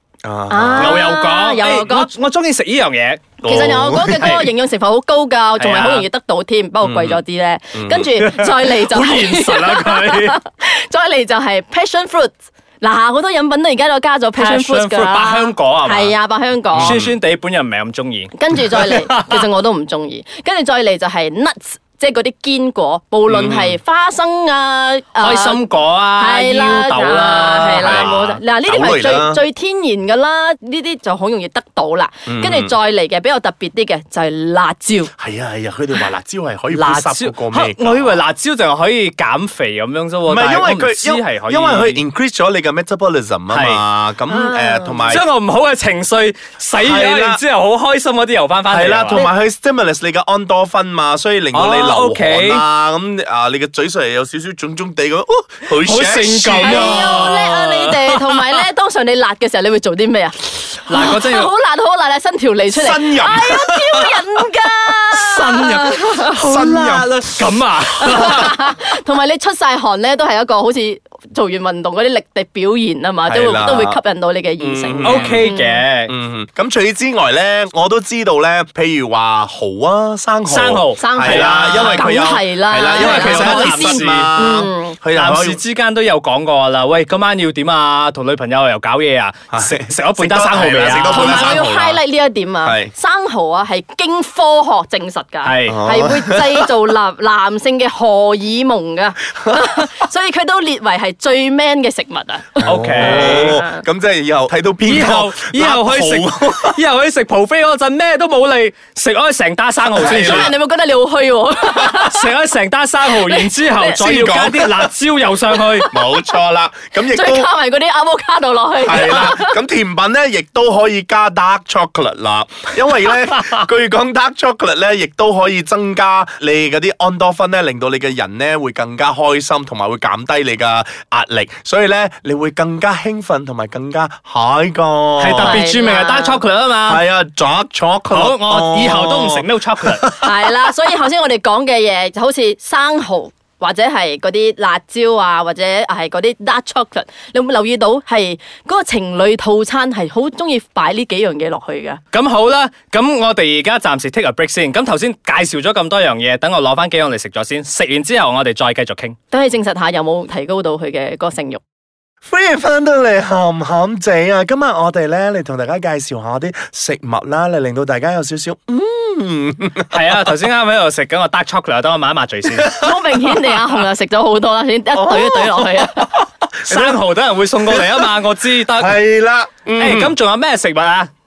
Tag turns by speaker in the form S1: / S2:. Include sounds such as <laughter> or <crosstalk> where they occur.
S1: 啊，
S2: 啊，
S3: 牛油果，
S2: 牛油
S3: 哎
S2: 果。
S3: 我我中意食呢樣嘢。
S2: 其實牛油果嘅嗰個
S3: 哦係啊嗯
S2: 營養成分好高㗎，仲係好容易得到添，不過貴咗啲咧。跟住再嚟就
S3: 好現
S2: 係，
S3: 實啊佢。
S2: <laughs> 再嚟就係 passion fruit。嗱，好多飲品都而家都加咗 passion fruit
S3: Passion
S2: 㗎
S3: fruit，
S2: 啦。
S3: 百香果係嘛嗯
S2: 係啊，百香果。
S3: 酸酸地，本人唔係咁中意。
S2: 跟住再
S3: <laughs>
S2: 嚟，其實我都唔中意。跟住再嚟就係 nuts，即係嗰啲堅果，無論係花生啊、
S3: 嗯開
S2: 開
S3: 心果啊，
S2: 係
S3: 腰
S2: 啦，
S3: 豆啦，
S2: 係啦，冇
S3: 係啊
S2: 錯嗱，呢啲
S1: 豆類啦
S2: 係最最天然噶啦，呢啲就好容易得到啦。
S3: 嗯
S2: 跟住再嚟嘅比較特別啲嘅就係辣椒，
S1: 係啊係啊，佢哋話辣椒係可以
S3: 辣
S1: boost
S3: 椒
S1: up 嗰個
S3: 嚇
S1: 咩㗎？
S3: 我以為辣椒就係可以減肥咁樣啫
S1: 唔
S3: 喎，但
S1: 係因
S3: 我
S1: 為
S3: 唔知
S1: 佢
S3: 係可以，
S1: 因為佢 increase 咗你嘅 metabolism 啊嘛，咁誒同埋
S3: 將我唔好嘅情緒洗
S1: 係
S3: 咗，
S1: 啦
S3: 然之後好開心嗰啲又翻翻嚟
S1: 係啦，
S3: 喎
S1: 同埋佢 stimulus 你嘅安多芬嘛，所以令到你
S3: 哦
S1: 流
S3: ，OK
S1: 汗啊，咁啊你嘅嘴唇又有少少腫腫地咁，哦好
S3: 好性感
S2: 哎
S3: 係
S2: 呀，
S3: 啊
S2: 好叻啊你哋！同埋
S3: <laughs>
S2: 咧，通常你辣嘅時候，你會做啲咩啊？
S3: 嗱，嗰陣要
S2: 好辣好辣啊，伸條脷出嚟，
S1: 呻吟
S2: 哎呀，超人㗎！
S3: 呻入，啊好辣啦，咁啊，
S2: 同埋你出晒汗咧，都係一個好似做完運動嗰啲力嘅表現啊嘛，都會
S1: 係啦
S2: 都會吸引到你嘅異
S3: 嗯
S2: 性。
S3: OK 嘅，
S1: 嗯，咁除此之外咧，我都知道咧，譬如話蠔啊，生蠔，
S3: 生蠔
S2: 生蠔
S1: 係啦，因為佢有
S2: 梗係啦
S1: 係啦，因為佢有
S3: 海
S1: 男
S3: 鮮
S1: 士嘛，佢又
S3: 男
S1: 可
S3: 士
S1: 以
S3: 嗯之間都有講過啦。喂，今晚要點啊？同女朋友又搞嘢啊？食食咗半打生蠔未
S1: 食多
S3: 啊？
S2: 同埋我要
S1: 生蠔啦
S2: highlight 呢一點啊
S1: 係，
S2: 生蠔啊係經科學證實㗎，
S3: 係哦
S2: 係會製造男 <laughs> 男性嘅荷爾蒙㗎，
S3: <laughs>
S2: 所以佢都列為係最 man 嘅食物啊！
S3: <laughs> OK。
S1: 哦咁即係以後睇到邊
S3: 啊以
S1: 個
S3: 後以後可以食
S1: 辣蠔，
S3: <laughs> 以後可以食蒲飛嗰陣咩都冇嚟，食開成打生蠔先
S2: 咁
S3: 算
S2: 人，哋會覺得你好虛喎，
S3: 食開成打生蠔，
S1: <laughs>
S3: 然之後再要加啲辣椒油上去。
S1: 冇錯啦，咁亦
S2: 再
S1: 都。
S2: 加埋嗰啲 avocado 落去，
S1: 係啦，咁甜品咧亦都可以加 dark chocolate 啦，因為
S3: <laughs>
S1: 咧據講 dark chocolate 咧亦都可以增加你嗰啲安多芬咧，令到你嘅人咧會更加開心，同埋會減低你嘅壓力，所以咧你會更加興奮同埋更加嗨個。
S3: 係特別著名係 dark chocolate 啊嘛。
S1: 係啊，dark
S3: 好，
S1: chocolate。哦
S3: 我以後都唔食 milk chocolate。
S2: 係啦，所以頭先我哋講嘅嘢就好似生蠔或者係嗰啲辣椒啊，或者係嗰啲 dark chocolate，你有冇留意到係嗰個情侶套餐係好中意擺呢幾樣嘢落去㗎？
S1: <laughs>
S3: 咁好啦，咁我哋而家暫時 take a break 先。咁頭先介紹咗咁多樣嘢，等我攞翻幾樣嚟食咗先。食完之後，我哋再繼續傾。
S2: 等你證實下有冇提高到佢嘅嗰個性慾。
S1: 歡迎翻到嚟鹹鹹地啊！今日我哋咧嚟同大家介紹下啲食物啦，嚟令到大家有少少
S3: 系
S2: <laughs>
S3: 啊，頭先啱喺度食緊個 dark chocolate，等我啊抹一抹嘴先。
S2: 好明顯地阿紅又食咗好多啦，先一
S3: 哦
S2: 懟一懟落去
S3: <laughs>
S2: 啊！
S3: 生蠔等人會送過嚟啊嘛，我
S2: <laughs>
S3: 知得。誒，
S1: 係啦，嗯
S3: 咁仲有咩食物啊？